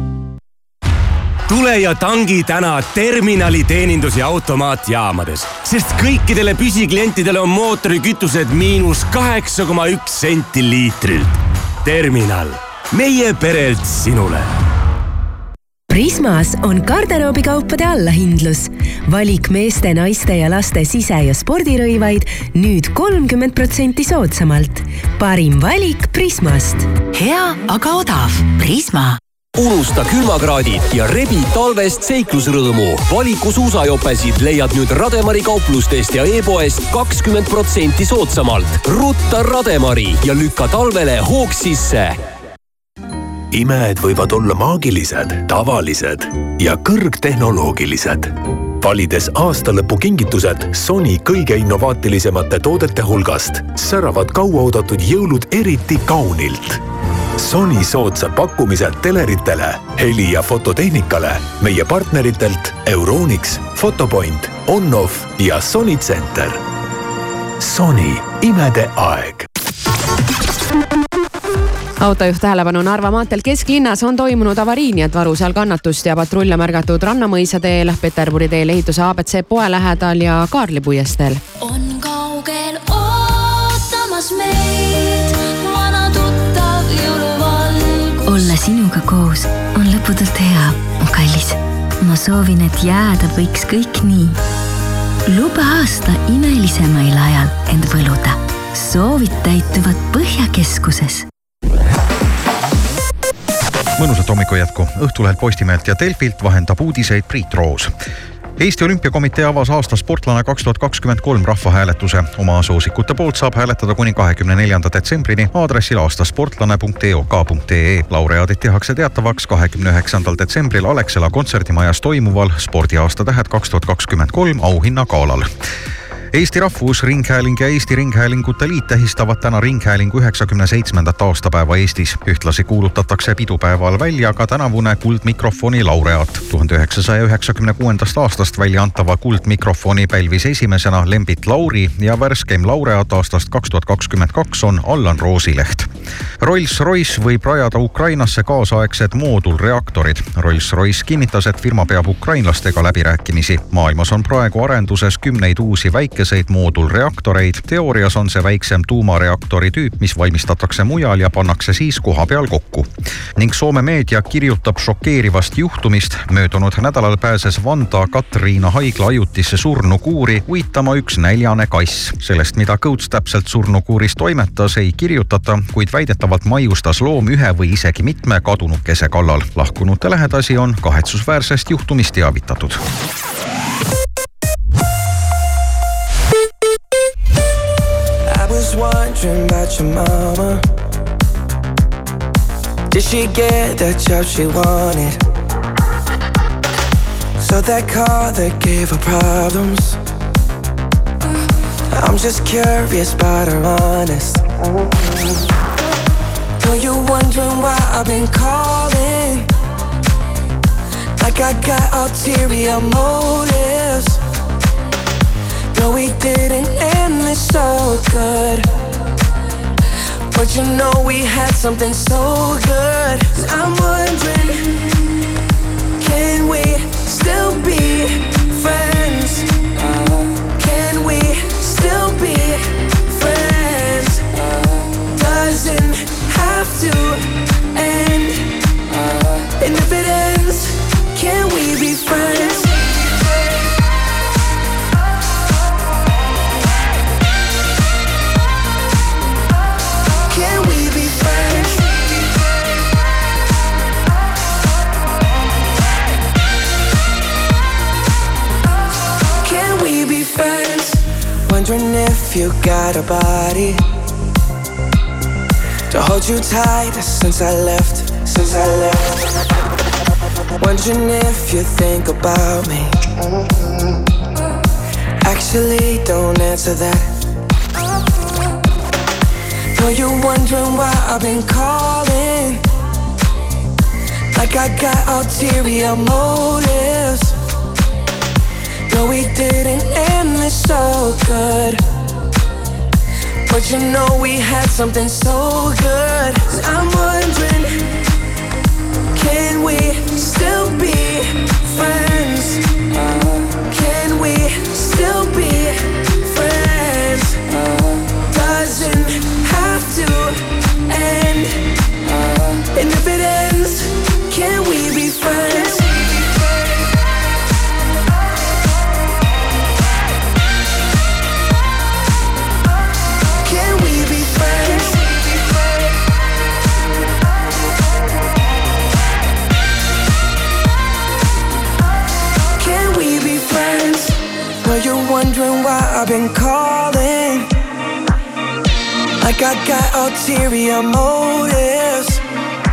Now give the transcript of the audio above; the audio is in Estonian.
tule ja tangi täna terminali teenindus- ja automaatjaamades, sest kõikidele püsiklientidele on mootorikütused miinus kaheksa koma üks senti liitrilt. terminal, meie perelt sinule Prismas on garderoobikaupade allahindlus. valik meeste, naiste ja laste sise- ja spordirõivaid nüüd kolmkümmend protsenti soodsamalt. parim valik Prismast. hea, aga odav. Prisma unusta külmakraadid ja rebi talvest seiklusrõõmu. valiku suusajopesid leiad nüüd Rademari kauplustest ja e-poest kakskümmend protsenti soodsamalt. rutta Rademari ja lükka talvele hoog sisse. Imed võivad olla maagilised, tavalised ja kõrgtehnoloogilised. valides aastalõpukingitused Sony kõige innovaatilisemate toodete hulgast, säravad kauaoodatud jõulud eriti kaunilt Sony soodsad pakkumised teleritele, heli- ja fototehnikale meie partneritelt Euronix, Fotopoint, Onoff ja Sony Center. Sony, imede aeg autojuht tähelepanu Narva maanteel kesklinnas on toimunud avarii, nii et varu seal kannatust ja patrulle märgatud Rannamõisa teel, Peterburi teel ehituse abc poe lähedal ja Kaarli puiesteel. on kaugel ootamas meid vana tuttav jõuluvalgus. olla sinuga koos on lõputult hea, mu kallis. ma soovin, et jääda võiks kõik nii. luba aasta imelisemail ajal end võluda. soovid täituvad Põhjakeskuses mõnusat hommiku jätku Õhtulehelt, Postimehelt ja Delfilt vahendab uudiseid Priit Roos. Eesti Olümpiakomitee avas aasta sportlane kaks tuhat kakskümmend kolm rahvahääletuse. oma soosikute poolt saab hääletada kuni kahekümne neljanda detsembrini aadressil aastasportlane.eok.ee. laureaadid tehakse teatavaks kahekümne üheksandal detsembril Alexela kontserdimajas toimuval spordiaasta tähed kaks tuhat kakskümmend kolm auhinnagalal Eesti Rahvusringhääling ja Eesti Ringhäälingute Liit tähistavad täna Ringhäälingu üheksakümne seitsmendat aastapäeva Eestis. ühtlasi kuulutatakse pidupäeval välja ka tänavune Kuldmikrofoni laureaat. tuhande üheksasaja üheksakümne kuuendast aastast välja antava Kuldmikrofoni pälvis esimesena Lembit Lauri ja värskeim laureaat aastast kaks tuhat kakskümmend kaks on Allan Roosileht. Rolls-Royce võib rajada Ukrainasse kaasaegsed moodulreaktorid. Rolls-Royce kinnitas, et firma peab ukrainlastega läbirääkimisi. maailmas on praegu arenduses kümneid uusi väikeseid moodulreaktoreid. teoorias on see väiksem tuumareaktori tüüp, mis valmistatakse mujal ja pannakse siis kohapeal kokku. ning Soome meedia kirjutab šokeerivast juhtumist. möödunud nädalal pääses Vanda Katriina haigla ajutisse surnukuuri uitama üks näljane kass. sellest, mida Kõuts täpselt surnukuuris toimetas, ei kirjutata, kuid väidetavalt maiustas loom ühe või isegi mitme kadunukese kallal. lahkunute lähedasi on kahetsusväärsest juhtumist teavitatud. Wondering about your mama. Did she get that job she wanted? So that car that gave her problems. I'm just curious about her honest. Know you wondering why I've been calling. Like I got ulterior motives. No, we didn't end this so good. But you know we had something so good. I'm wondering, can we still be friends? Uh, can we still be friends? Uh, doesn't have to end. Uh, and if it ends, can we be friends? You got a body to hold you tight since I left, since I left. Wondering if you think about me. Actually, don't answer that. Know you're wondering why I've been calling. Like I got ulterior motives. No, we didn't end this so good. But you know we had something so good. I'm wondering, can we still be friends? Can we still be friends? Doesn't have to end. And if it ends, can we be friends? Wondering why I've been calling. Like I got ulterior motives.